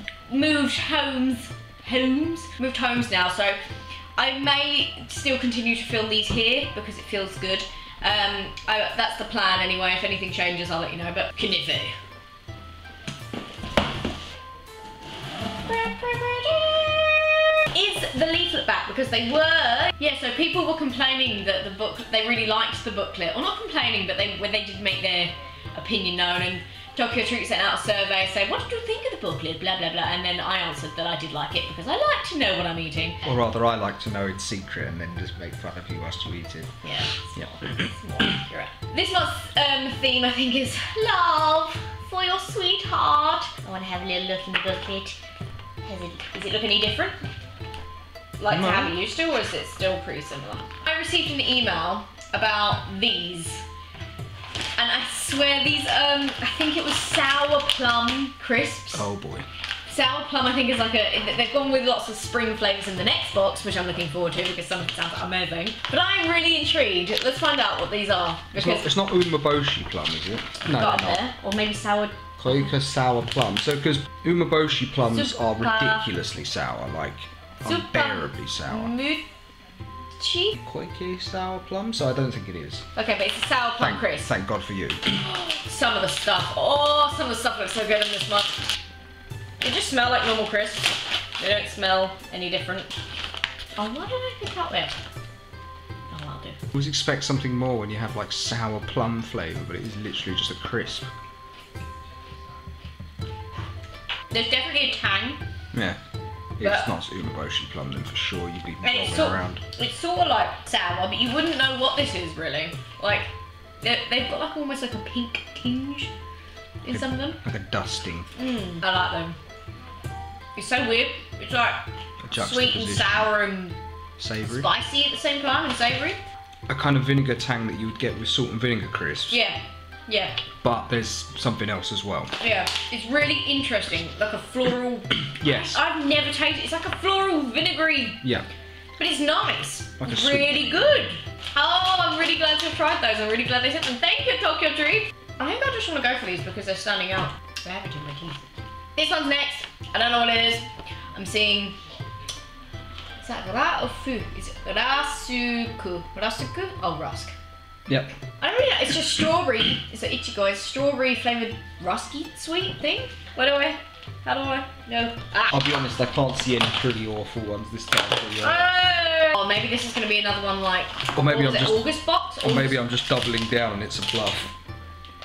moved homes, homes, moved homes now. So I may still continue to film these here because it feels good. Um, I, that's the plan anyway. If anything changes, I'll let you know. But can Knife. The leaflet back because they were yeah so people were complaining that the book they really liked the booklet or not complaining but they when they did make their opinion known and Tokyo Treat sent out a survey saying what did you think of the booklet blah blah blah and then I answered that I did like it because I like to know what I'm eating Or rather, I like to know in secret and then just make fun of you whilst you eat it. yeah Yeah. it's more accurate. This month's um, theme I think is love for your sweetheart I want to have a little look in the booklet it, does it look any different? Like No. to how it used to, or is it still pretty similar? I received an email about these, and I swear these, um, I think it was sour plum crisps. Oh boy. Sour plum, I think, is like a. They've gone with lots of spring flavours in the next box, which I'm looking forward to because some of it sounds amazing. But I'm really intrigued. Let's find out what these are It's not, because it's not umeboshi plum, is it? No, got there, or maybe sour. Koika sour plum. So, because umeboshi plums are ridiculously sour, like unbearably sour. Mochi. Koike sour plum? So I don't think it is. Okay, but it's a sour plum Thank, crisp. thank God for you. Some of the stuff. Oh, some of the stuff looks so good in this one. They just smell like normal crisps. They don't smell any different. Oh, why did I pick out it? Oh, I'll do. Always expect something more when you have like sour plum flavour, but it is literally just a crisp. There's definitely a tang. Yeah. It's not umeboshi plum, then for sure you'd be And it's sort, around. it's sort of like sour, but you wouldn't know what this is really. Like, they- they've got like almost like a pink tinge in some of them. Like a dusting. Mm, I like them. It's so weird. It's like sweet and sour and Savoury. spicy at the same time and savoury. A kind of vinegar tang that you would get with salt and vinegar crisps. Yeah, yeah, But there's something else as well. yeah. It's really interesting. Like a floral. Yes. I've never tasted. It's like a floral vinegary, Yeah. but it's nice. Like a It's really good. Oh, I'm really glad to have tried those. I'm really glad they sent them. Thank you, Tokyo Treat. I think I just want to go for these because they're standing out. I have it in my teeth. This one's next. I don't know what it is. I'm seeing. Is that ra or fu? Is it rasuku? Rasuku? Oh, rusk. Yep. I don't really know. It's just strawberry. It's an ichigo. It's strawberry flavored rusky sweet thing. Where do I? How do I? No. Ah. I'll be honest, I can't see any pretty awful ones this time. Yeah. Oh, maybe this is going to be another one like. Or maybe I'm it, just- August box. Or maybe I'm just doubling down and it's a bluff.